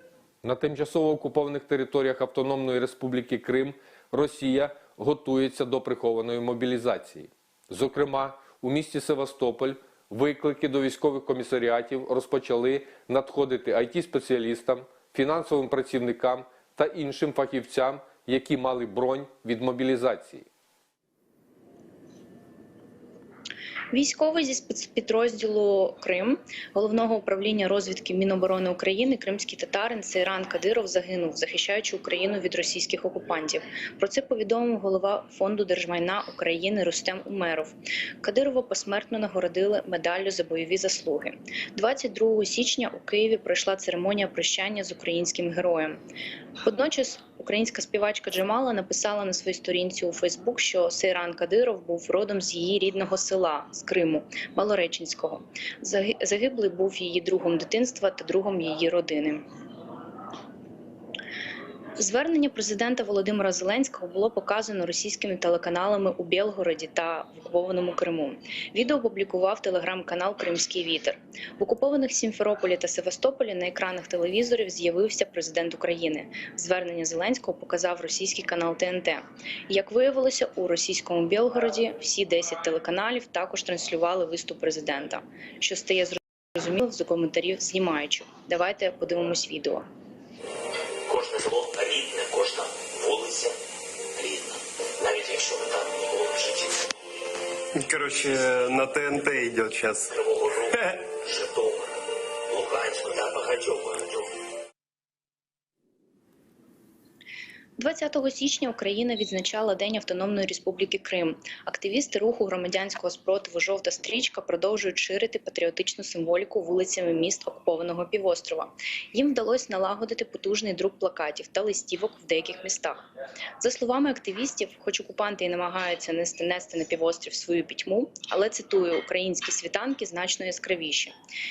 На тимчасово окупованих територіях Автономної Республіки Крим Росія готується до прихованої мобілізації. Зокрема, у місті Севастополь виклики до військових комісаріатів розпочали надходити IT-спеціалістам, фінансовим працівникам та іншим фахівцям, які мали бронь від мобілізації. Військовий зі спецпідрозділу Крим головного управління розвідки Міноборони України кримський татарин Сейран Кадиров загинув, захищаючи Україну від російських окупантів. Про це повідомив голова фонду держмайна України Рустем Умеров. Кадирова посмертно нагородили медаллю за бойові заслуги. 22 січня у Києві пройшла церемонія прощання з українським героєм. Водночас українська співачка Джамала написала на своїй сторінці у Фейсбук, що Сейран Кадиров був родом з її рідного села з Криму, Малореченського. Заги- Загиблий був її другом дитинства та другом її родини. Звернення президента Володимира Зеленського було показано російськими телеканалами у Білгороді та в окупованому Криму. Відео опублікував телеграм-канал Кримський вітер. В окупованих Сімферополі та Севастополі на екранах телевізорів з'явився президент України. Звернення Зеленського показав російський канал ТНТ. Як виявилося, у російському Білгороді всі 10 телеканалів також транслювали виступ президента, що стає зрозуміло з коментарів знімаючих. Давайте подивимось відео. Короче, на ТНТ сейчас. Кривого Житомира, багатьох. 20 січня Україна відзначала День Автономної Республіки Крим. Активісти руху громадянського спротиву Жовта стрічка продовжують ширити патріотичну символіку вулицями міст окупованого півострова. Їм вдалося налагодити потужний друк плакатів та листівок в деяких містах. За словами активістів, хоч окупанти і намагаються нести нести на півострів свою пітьму, але цитую, українські світанки значно яскравіші.